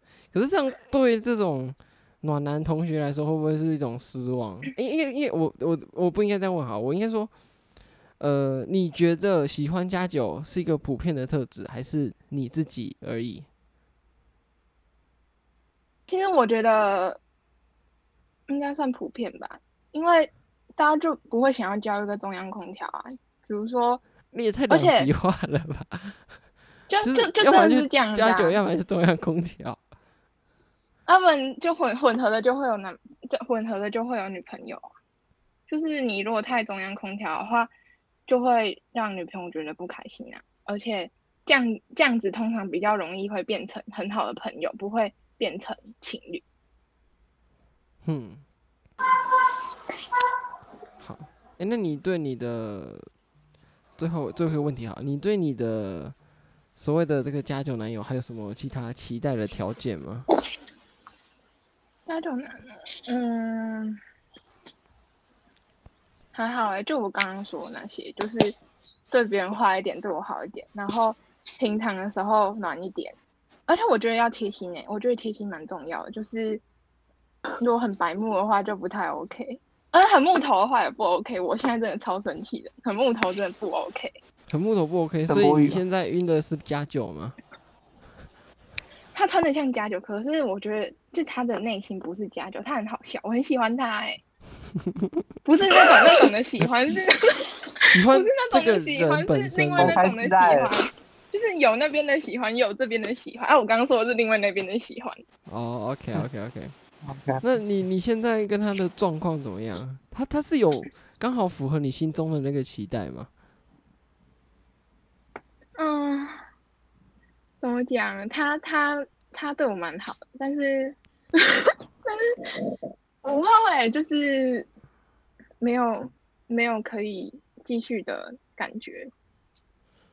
可是这样对这种暖男同学来说，会不会是一种失望？因因为因为我我我不应该这样问哈，我应该说，呃，你觉得喜欢加九是一个普遍的特质，还是你自己而已？其实我觉得应该算普遍吧，因为大家就不会想要交一个中央空调啊。比如说，你也太而且两极化了吧？就 就就是就要不真然的就是这样子、加啊。九，要不然就中央空调。他们就混混合的就会有男，就混合的就会有女朋友啊。就是你如果太中央空调的话，就会让女朋友觉得不开心啊。而且这样这样子通常比较容易会变成很好的朋友，不会变成情侣。嗯，好，哎、那你对你的最后最后一个问题好，你对你的所谓的这个加九男友还有什么其他期待的条件吗？那种男的，嗯，还好哎、就我刚刚说的那些，就是对别人坏一点，对我好一点，然后平常的时候暖一点，而且我觉得要贴心哎、我觉得贴心蛮重要的，就是如果很白目的话就不太 OK，而很木头的话也不 OK，我现在真的超生气的，很木头真的不 OK，很木头不 OK，陈所以柏宇你吧现在晕的是加九吗？他穿的像加九，可是我觉得就他的内心不是加九，他很好笑，我很喜欢他哎、 不是那种那种的喜欢，是那种 喜不欢是那这种个的喜人欢，本是身哦另外吗的那种的我喜开始欢在，就是有那边的喜欢，有这边的喜欢。啊，我刚刚说的是另外那边的喜欢，哦，OK OK OK， OK 那你你现在跟他的状况怎么样？他他是有刚好符合你心中的那个期待吗？嗯，怎么讲？他他他对我蛮好的，但是但是我不知道哎、就是没有没有可以继续的感觉，